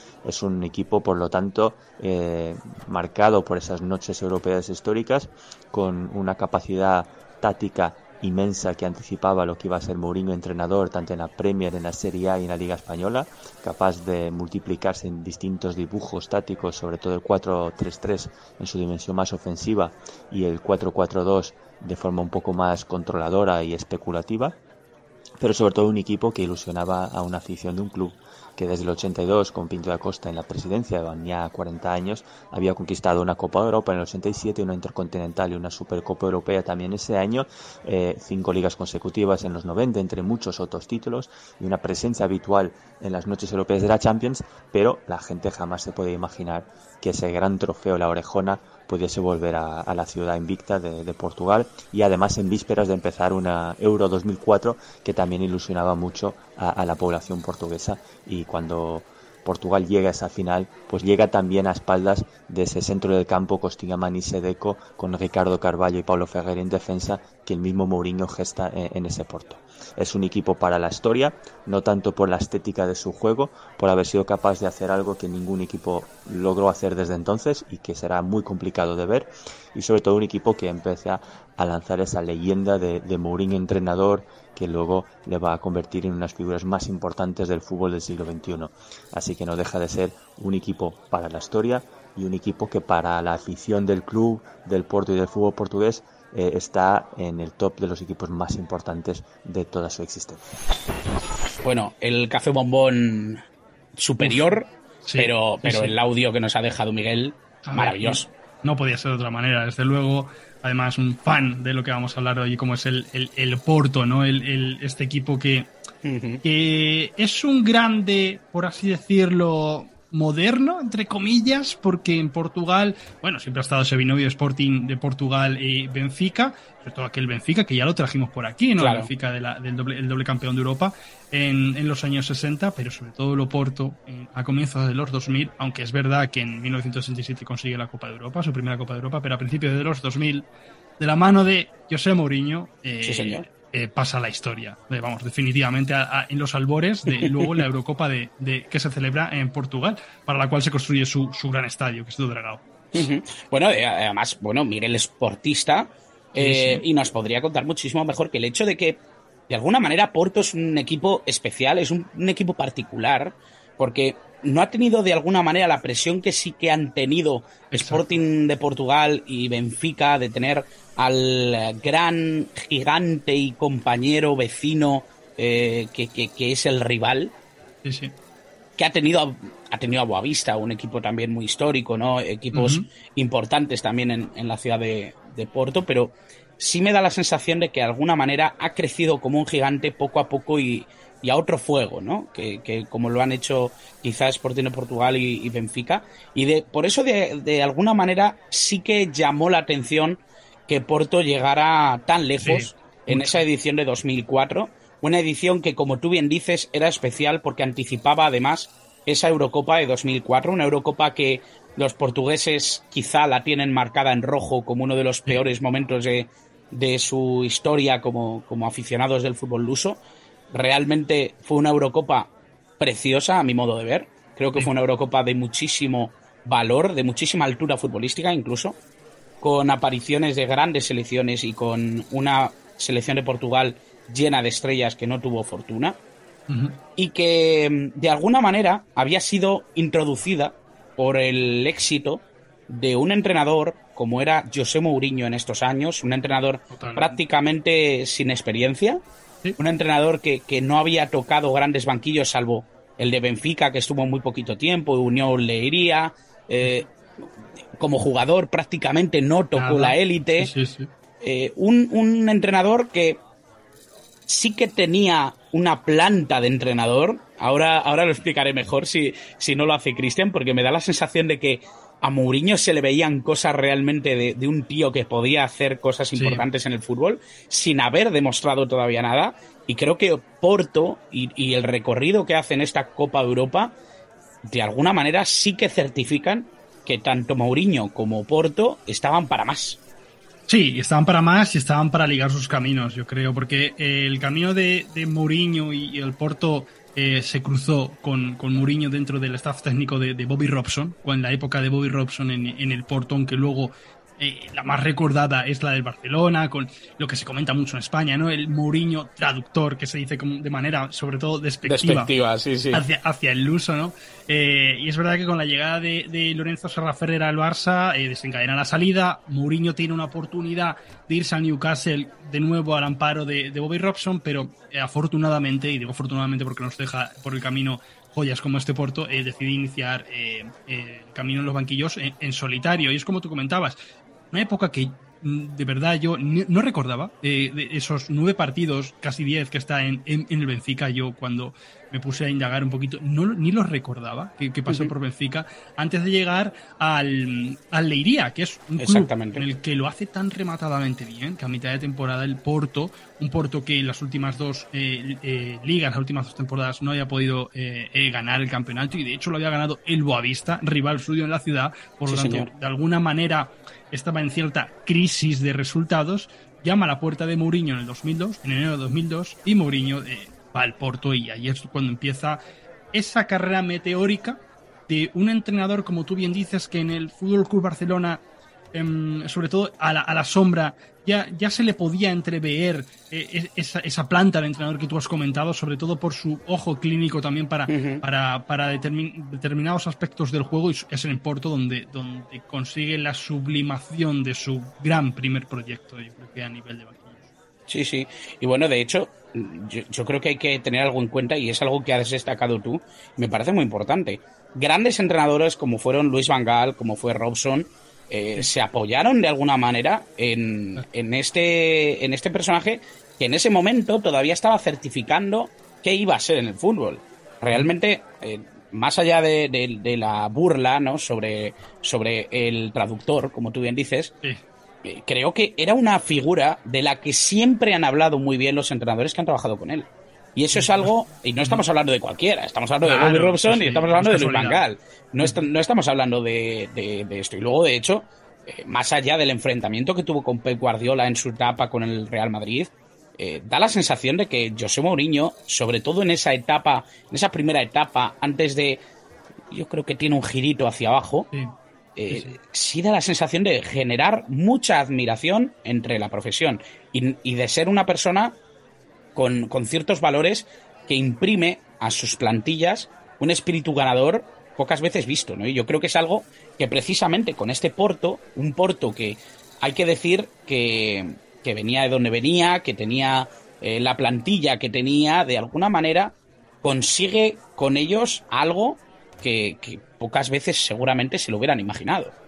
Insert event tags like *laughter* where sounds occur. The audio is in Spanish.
Es un equipo, por lo tanto, eh, marcado por esas noches europeas históricas, con una capacidad táctica inmensa que anticipaba lo que iba a ser Mourinho entrenador tanto en la Premier, en la Serie A y en la Liga Española, capaz de multiplicarse en distintos dibujos tácticos, sobre todo el 4-3-3 en su dimensión más ofensiva y el 4-4-2 de forma un poco más controladora y especulativa, pero sobre todo un equipo que ilusionaba a una afición de un club que desde el 82, con Pinto da Costa en la presidencia, ya 40 años, había conquistado una Copa de Europa en el 87, una Intercontinental y una Supercopa Europea también ese año, eh, cinco ligas consecutivas en los 90, entre muchos otros títulos, y una presencia habitual en las noches europeas de la Champions, pero la gente jamás se puede imaginar que ese gran trofeo, la orejona, pudiese volver a, la ciudad invicta de, Portugal y además en vísperas de empezar una Euro 2004 que también ilusionaba mucho a, la población portuguesa y cuando Portugal llega a esa final, pues llega también a espaldas de ese centro del campo Costinha y Sedeco con Ricardo Carvalho y Paulo Ferrer en defensa que el mismo Mourinho gesta en ese Porto. Es un equipo para la historia, no tanto por la estética de su juego, por haber sido capaz de hacer algo que ningún equipo logró hacer desde entonces y que será muy complicado de ver, y sobre todo un equipo que empieza a lanzar esa leyenda de, Mourinho entrenador que luego le va a convertir en unas figuras más importantes del fútbol del siglo XXI. Así que no deja de ser un equipo para la historia y un equipo que para la afición del club, del Porto y del fútbol portugués eh, está en el top de los equipos más importantes de toda su existencia. Bueno, el café bombón superior, pero, pero el audio que nos ha dejado Miguel, maravilloso. no, podía ser de otra manera, desde luego. Además, un fan de lo que vamos a hablar hoy, como es el, el, Porto, ¿no? El, este equipo que, que es un grande, por así decirlo, moderno, entre comillas, porque en Portugal, bueno, siempre ha estado ese binomio Sporting de Portugal y Benfica, sobre todo aquel Benfica, que ya lo trajimos por aquí, ¿no? Benfica del doble, el doble campeón de Europa en, en, los años 60, pero sobre todo lo Porto a comienzos de los 2000, aunque es verdad que en 1967 consigue la Copa de Europa, su primera Copa de Europa, pero a principios de los 2000, de la mano de José Mourinho, eh, sí, señor eh, pasa la historia. vamos, definitivamente en los albores de *laughs* luego la Eurocopa de, que se celebra en Portugal, para la cual se construye su, gran estadio, que es el Dragao. Bueno, eh, además, bueno, Miguel es portista eh, y nos podría contar muchísimo mejor que el hecho de que, de alguna manera, Porto es un equipo especial, es un, un equipo particular, porque no ha tenido de alguna manera la presión que sí que han tenido Sporting de Portugal y Benfica de tener al gran gigante y compañero vecino eh, que, es el rival. Que ha tenido, ha tenido a Boavista, un equipo también muy histórico, ¿no? Equipos importantes también en, la ciudad de, de, Porto, pero sí me da la sensación de que de alguna manera ha crecido como un gigante poco a poco y, y a otro fuego, ¿no? Que, que, como lo han hecho quizás Sporting de Portugal y, Benfica. Y de, por eso de, de, alguna manera sí que llamó la atención que Porto llegara tan lejos en esa edición de 2004. Una edición que, como tú bien dices, era especial porque anticipaba además esa Eurocopa de 2004, una Eurocopa que los portugueses quizá la tienen marcada en rojo como uno de los peores momentos de, de su historia como, como aficionados del fútbol luso Realmente fue una Eurocopa preciosa a mi modo de ver. Creo que fue una Eurocopa de muchísimo valor, de muchísima altura futbolística incluso, con apariciones de grandes selecciones y con una selección de Portugal llena de estrellas que no tuvo fortuna. Y que mm, de alguna manera había sido introducida por el éxito de un entrenador como era José Mourinho en estos años, un entrenador prácticamente sin experiencia, un entrenador que, no había tocado grandes banquillos, salvo el de Benfica, que estuvo muy poquito tiempo, Unión Leiría. Eh, como jugador prácticamente no tocó la élite. Eh, un, un entrenador que sí que tenía una planta de entrenador. Ahora, ahora lo explicaré mejor si, si no lo hace Cristian, porque me da la sensación de que a Mourinho se le veían cosas realmente de, un tío que podía hacer cosas importantes en el fútbol sin haber demostrado todavía nada. Y creo que Porto y, y, el recorrido que hace en esta Copa de Europa, de alguna manera sí que certifican que tanto Mourinho como Porto estaban para más. Sí, estaban para más y estaban para ligar sus caminos, yo creo, porque el camino de, de Mourinho y el Porto eh, se cruzó con, con Mourinho dentro del staff técnico de, Bobby Robson, en la época de Bobby Robson en, en el Porto, aunque luego eh, la más recordada es la del Barcelona, con lo que se comenta mucho en España, ¿no? El Mourinho traductor, que se dice como de manera, sobre todo, despectiva, Hacia, el uso, ¿no? Eh, y es verdad que con la llegada de, Lorenzo Serraferrer al Barça, eh, desencadena la salida, Mourinho tiene una oportunidad de irse al Newcastle de nuevo al amparo de, Bobby Robson, pero afortunadamente, y digo afortunadamente porque nos deja por el camino joyas como este Porto, eh, decidí iniciar el camino en los banquillos en, solitario. Y es como tú comentabas, una época que mm, de verdad yo no recordaba eh, esos nueve partidos, casi diez que está en, en, el Benfica. Yo cuando me puse a indagar un poquito, no, ni los recordaba que, pasó por Benfica antes de llegar al, al Leiría, que es un club en el que lo hace tan rematadamente bien que a mitad de temporada el Porto, un Porto que en las últimas dos eh, eh, ligas, las últimas dos temporadas no había podido ganar el campeonato y de hecho lo había ganado el Boavista, rival suyo en la ciudad, por lo tanto, de alguna manera estaba en cierta crisis de resultados, llama a la puerta de Mourinho en el 2002, en enero de 2002, y Mourinho eh, va al Porto y ahí es cuando empieza esa carrera meteórica de un entrenador, como tú bien dices, que en el Fútbol Club Barcelona Em, sobre todo a la, sombra, ya, ya se le podía entrever eh, esa, esa, planta de entrenador que tú has comentado, sobre todo por su ojo clínico también para, para, para determinados aspectos del juego, y es en el Porto donde, donde consigue la sublimación de su gran primer proyecto, yo creo que a nivel de banquillos. Sí, sí. Y bueno, de hecho, yo, yo, creo que hay que tener algo en cuenta y es algo que has destacado tú, me parece muy importante. Grandes entrenadores como fueron Luis Van Gaal, como fue Robson, eh, se apoyaron de alguna manera en, en, este, en este personaje que en ese momento todavía estaba certificando qué iba a ser en el fútbol. Realmente, eh, más allá de, la burla ¿no? sobre, sobre el traductor, como tú bien dices, creo que era una figura de la que siempre han hablado muy bien los entrenadores que han trabajado con él. Y eso es algo, y no estamos hablando de cualquiera, estamos hablando de Bobby Robson y estamos hablando de Luis Van No, no estamos hablando de, de, esto. Y luego, de hecho, eh, más allá del enfrentamiento que tuvo con Pep Guardiola en su etapa con el Real Madrid, eh, da la sensación de que José Mourinho, sobre todo en esa etapa, en esa primera etapa, antes de, yo creo que tiene un girito hacia abajo, eh, sí, da la sensación de generar mucha admiración entre la profesión y, y de ser una persona con, ciertos valores que imprime a sus plantillas un espíritu ganador pocas veces visto, ¿no? Y yo creo que es algo que precisamente con este Porto, un Porto que hay que decir que, venía de donde venía, que tenía eh, la plantilla que tenía, de alguna manera consigue con ellos algo que, que, pocas veces seguramente se lo hubieran imaginado.